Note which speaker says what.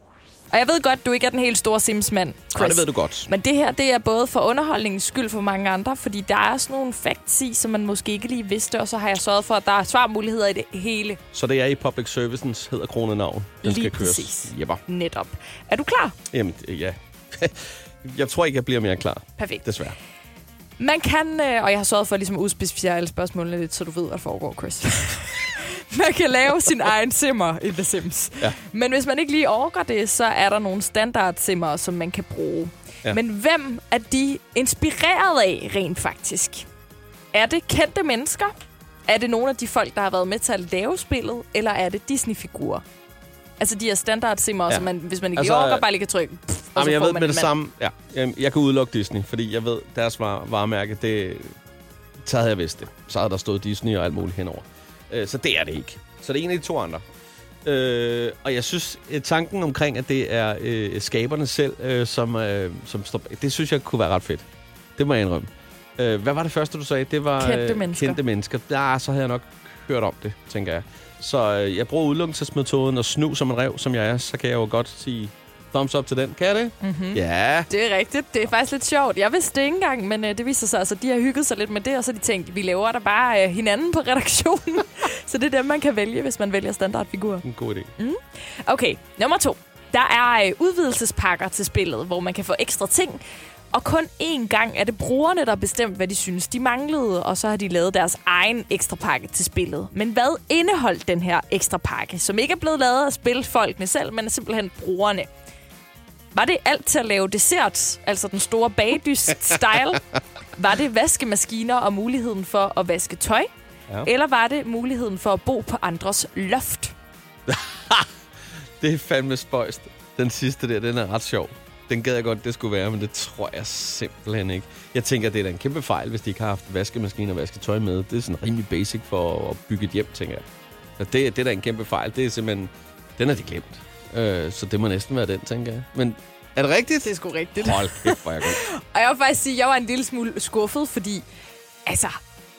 Speaker 1: Og jeg ved godt, du ikke er den helt store Sims-mand, Chris.
Speaker 2: Nej, det ved du godt.
Speaker 1: Men det her, det er både for underholdningens skyld for mange andre, fordi der er sådan nogle facts i, som man måske ikke lige vidste, og så har jeg sørget for, at der er svarmuligheder i det hele
Speaker 2: Så det er i public servicens hedder kronet navn. Den
Speaker 1: Lige
Speaker 2: skal køres.
Speaker 1: præcis.
Speaker 2: Jepper.
Speaker 1: netop. Er du klar?
Speaker 2: Jamen, øh, ja. jeg tror ikke, jeg bliver mere klar.
Speaker 1: Perfekt.
Speaker 2: Desværre.
Speaker 1: Man kan, øh, og jeg har sørget for ligesom at udspecificere alle spørgsmålene lidt, så du ved, hvad der foregår, Chris. man kan lave sin egen simmer i The Sims.
Speaker 2: Ja.
Speaker 1: Men hvis man ikke lige orker det, så er der nogle standardsimmer, som man kan bruge.
Speaker 2: Ja.
Speaker 1: Ja. Men hvem er de inspireret af rent faktisk? Er det kendte mennesker? Er det nogle af de folk, der har været med til at lave spillet? Eller er det Disney-figurer? Altså de her standardsimmer,
Speaker 2: Ja.
Speaker 1: ja. som man, hvis man ikke
Speaker 2: Altså,
Speaker 1: altså, orker,
Speaker 2: øh,
Speaker 1: bare lige kan trykke. Pff, og så
Speaker 2: Jamen, jeg
Speaker 1: får
Speaker 2: ved
Speaker 1: man
Speaker 2: med
Speaker 1: en
Speaker 2: det
Speaker 1: mand.
Speaker 2: samme. Ja, Jamen, jeg kan udelukke Disney, fordi jeg ved, deres var- varemærke, det... Så havde jeg vidst det. Så havde der stået Disney og alt muligt henover. Øh, Så det er det ikke. Så det er en af de to andre. Øh, og jeg synes, øh, tanken omkring, at det er øh, skaberne selv, øh, som, øh, som står bag- det synes jeg kunne være ret fedt. Det må jeg indrømme. Øh, hvad var det første, du sagde? Det var øh,
Speaker 1: Kendte mennesker.
Speaker 2: kendte mennesker. Ja, så havde jeg nok hørt om det, tænker jeg. Så øh, jeg bruger udelukkelsesmetoden og snu som en rev, som jeg er. Så kan jeg jo godt sige thumbs up til den. Kan jeg det?
Speaker 1: Mhm.
Speaker 2: Ja.
Speaker 1: Det er rigtigt. Det er faktisk lidt sjovt. Jeg vidste det ikke engang, men øh, det viser sig, at altså, de har hygget sig lidt med det, og så har de tænkt, vi laver der bare øh, hinanden på redaktionen. så det er dem, man kan vælge, hvis man vælger standardfigurer.
Speaker 2: En god idé.
Speaker 1: Mm. Okay, nummer to. Der er øh, udvidelsespakker til spillet, hvor man kan få ekstra ting. Og kun én gang er det brugerne, der har bestemt, hvad de synes, de manglede, og så har de lavet deres egen ekstra pakke til spillet. Men hvad indeholdt den her ekstra pakke, som ikke er blevet lavet af spilfolkene selv, men er simpelthen brugerne? Var det alt til at lave dessert, altså den store bagdyst-style? var det vaskemaskiner og muligheden for at vaske tøj?
Speaker 2: Ja.
Speaker 1: Ja. Eller var det muligheden for at bo på andres loft?
Speaker 2: Det er fandme spøjst. Den sidste der, den er ret sjov. Den gad jeg godt, det skulle være, men det tror jeg simpelthen ikke. Jeg tænker, det er da en kæmpe fejl, hvis de ikke har haft vaskemaskine og vasketøj med. Det er sådan rimelig basic for at bygge et hjem, tænker jeg. Så det, det er da en kæmpe fejl. Det er simpelthen... Den er de glemt. Øh, så det må næsten være den, tænker jeg. Men er det rigtigt? Det
Speaker 1: er sgu rigtigt.
Speaker 2: Hold kæft, hvor er jeg god.
Speaker 1: Og jeg vil faktisk sige, at jeg var en lille smule skuffet, fordi altså,